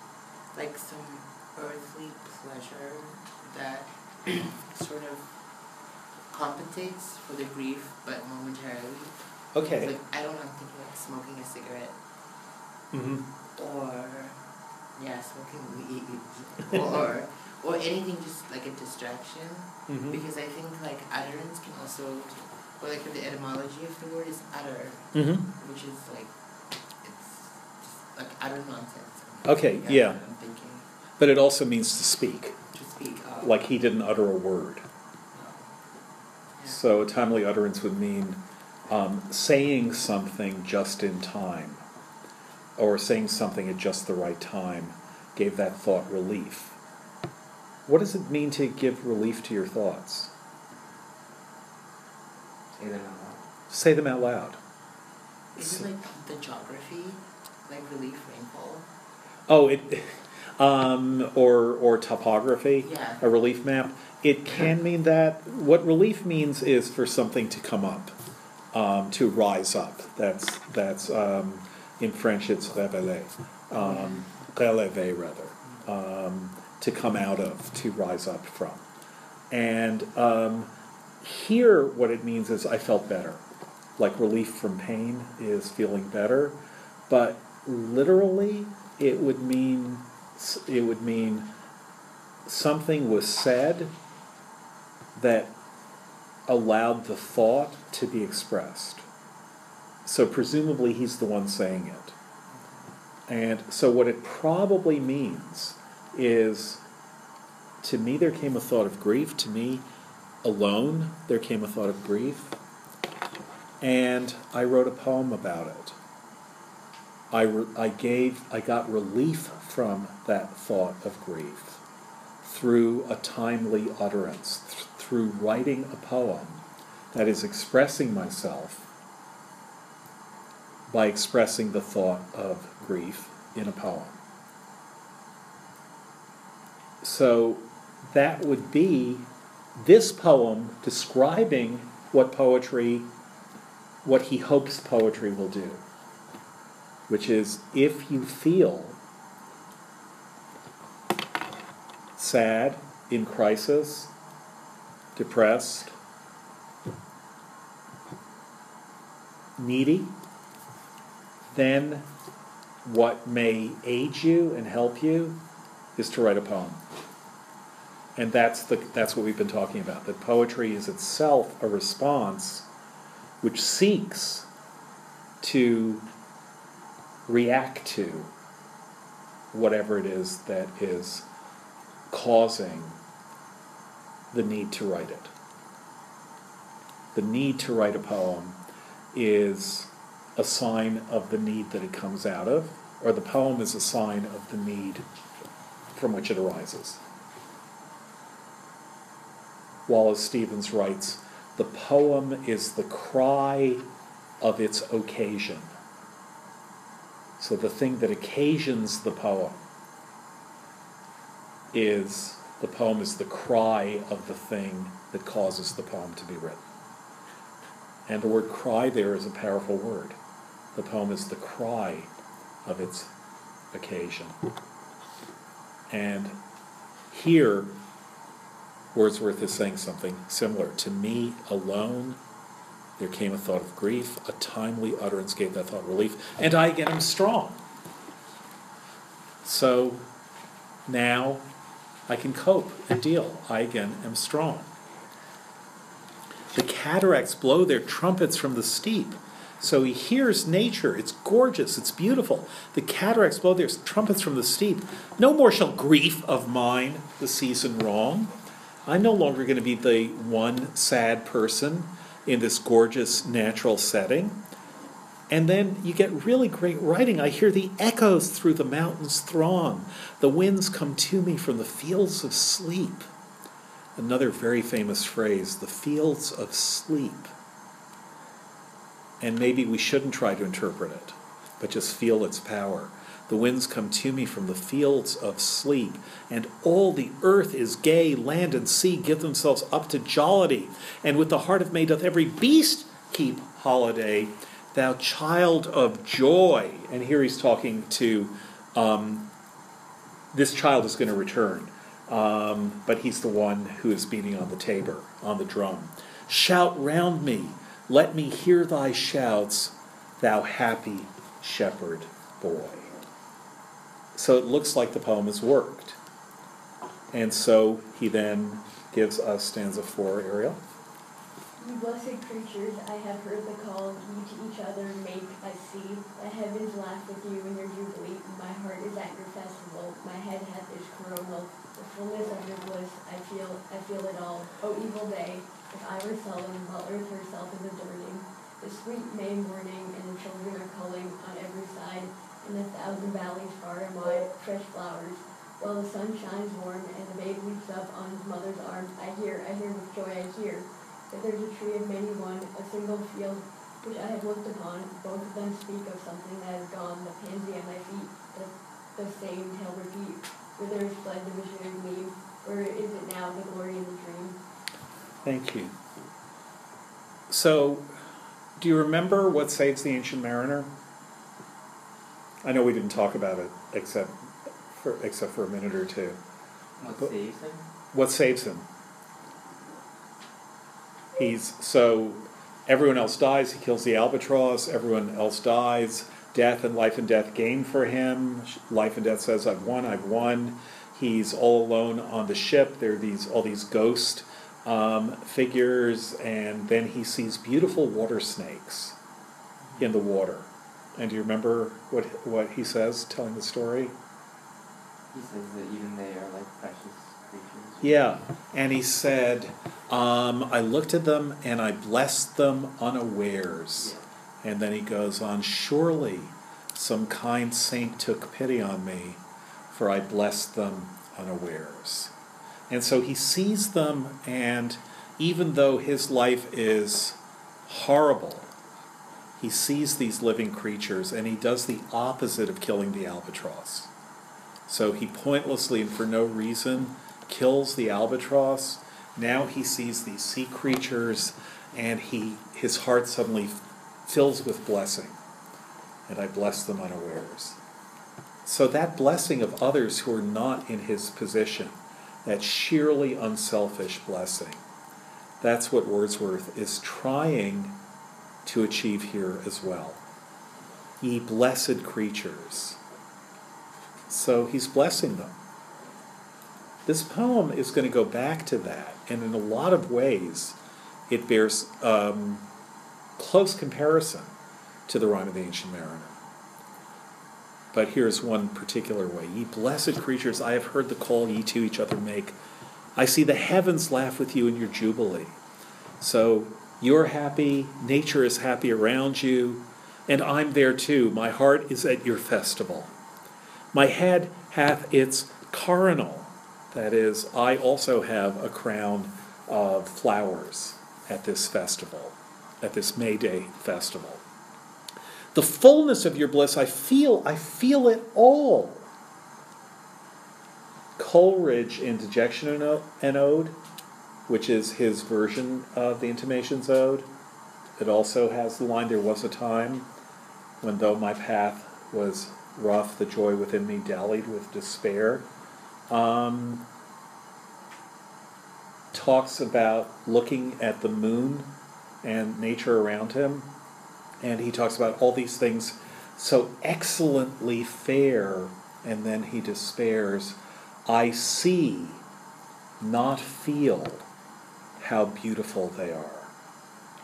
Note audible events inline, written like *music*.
like some earthly pleasure that *clears throat* sort of compensates for the grief, but momentarily. Okay. Like I don't know, I'm thinking like smoking a cigarette Mm-hmm. or yeah, smoking weed *laughs* or or anything just like a distraction. hmm Because I think like utterance can also, or like the etymology of the word is utter, hmm which is like it's just like utter nonsense. Okay, yeah. I'm thinking But it also means to speak. to speak of. Like he didn't utter a word. Yeah. So a timely utterance would mean um, saying something just in time, or saying something at just the right time gave that thought relief. What does it mean to give relief to your thoughts? Say them out loud. Say them out loud. Is it like the geography, like relief rainfall? Oh, it, *laughs* um, or or topography, Yeah. a relief map. It can mean that. What relief means is for something to come up, um, to rise up. That's that's um, in French it's révéler, um, relever rather, um, to come out of, to rise up from. And um, here, what it means is I felt better. Like relief from pain is feeling better, but literally, it would mean it would mean something was said that allowed the thought to be expressed. So presumably, he's the one saying it. And so, what it probably means is to me, there came a thought of grief. To me, alone, there came a thought of grief. And I wrote a poem about it. I, re- I gave, I got relief from that thought of grief through a timely utterance, th- through writing a poem that is expressing myself by expressing the thought of grief in a poem. So that would be this poem describing what poetry, what he hopes poetry will do, which is if you feel sad, in crisis, depressed, needy, then what may aid you and help you is to write a poem. And that's, the, that's what we've been talking about that poetry is itself a response which seeks to react to whatever it is that is causing the need to write it. The need to write a poem is a sign of the need that it comes out of, or the poem is a sign of the need from which it arises. Wallace Stevens writes, the poem is the cry of its occasion. So the thing that occasions the poem is the poem is the cry of the thing that causes the poem to be written. And the word cry there is a powerful word. The poem is the cry of its occasion. And here, Wordsworth is saying something similar. To me alone, there came a thought of grief, a timely utterance gave that thought relief, and I again am strong. So now I can cope and deal. I again am strong. The cataracts blow their trumpets from the steep. So he hears nature. It's gorgeous. It's beautiful. The cataracts blow. their trumpets from the steep. No more shall grief of mine the season wrong. I'm no longer going to be the one sad person in this gorgeous natural setting. And then you get really great writing. I hear the echoes through the mountains throng. The winds come to me from the fields of sleep. Another very famous phrase the fields of sleep. And maybe we shouldn't try to interpret it, but just feel its power. The winds come to me from the fields of sleep, and all the earth is gay, land and sea give themselves up to jollity, and with the heart of May doth every beast keep holiday. Thou child of joy. And here he's talking to um, this child is going to return, um, but he's the one who is beating on the tabor, on the drum. Shout round me, let me hear thy shouts, thou happy shepherd boy. So it looks like the poem has worked. And so he then gives us stanza four, Ariel. You blessed creatures, I have heard the call ye to each other make, I see. The heavens laugh with you in your jubilee. My heart is at your festival. My head hath its coronal. The fullness of your bliss, I feel, I feel it all. O evil day, if I were sullen while earth herself is adorning. The sweet May morning and the children are calling on every side. In a thousand valleys far and wide, fresh flowers. While the sun shines warm and the babe leaps up on his mother's arms, I hear, I hear with joy, I hear that there's a tree of many one, a single field which I have looked upon. Both of them speak of something that is gone, the pansy at my feet, the, the same tale repeat. Whither is fled the visionary gleam? Where is it now, the glory in the dream? Thank you. So, do you remember what saves the ancient mariner? I know we didn't talk about it except for except for a minute or two. What But- saves him? What saves him? He's so everyone else dies. He kills the albatross. Everyone else dies. Death and life and death game for him. Life and death says, "I've won. I've won." He's all alone on the ship. There are these all these ghost um, figures, and then he sees beautiful water snakes in the water. And do you remember what what he says, telling the story? He says that even they are like precious creatures. Yeah, and he said, um, I looked at them and I blessed them unawares. And then he goes on, Surely some kind saint took pity on me, for I blessed them unawares. And so he sees them, and even though his life is horrible, he sees these living creatures and he does the opposite of killing the albatross. So he pointlessly and for no reason kills the albatross. Now he sees these sea creatures and he his heart suddenly fills with blessing. And I bless them unawares. So that blessing of others who are not in his position, that sheerly unselfish blessing, that's what Wordsworth is trying to achieve here as well. Ye blessed creatures. So he's blessing them. This poem is going to go back to that, and in a lot of ways, it bears um, close comparison to the Rhyme of the Ancient Mariner. But here's one particular way Ye blessed creatures, I have heard the call ye to each other make. I see the heavens laugh with you in your jubilee. So you're happy, nature is happy around you, and I'm there too. My heart is at your festival. My head hath its coronal. That is, I also have a crown of flowers at this festival, at this May Day festival. The fullness of your bliss, I feel, I feel it all. Coleridge in Dejection and Ode, which is his version of the Intimations Ode, it also has the line, There was a time when though my path was rough, the joy within me dallied with despair. Um, talks about looking at the moon and nature around him, and he talks about all these things so excellently fair, and then he despairs. I see, not feel, how beautiful they are.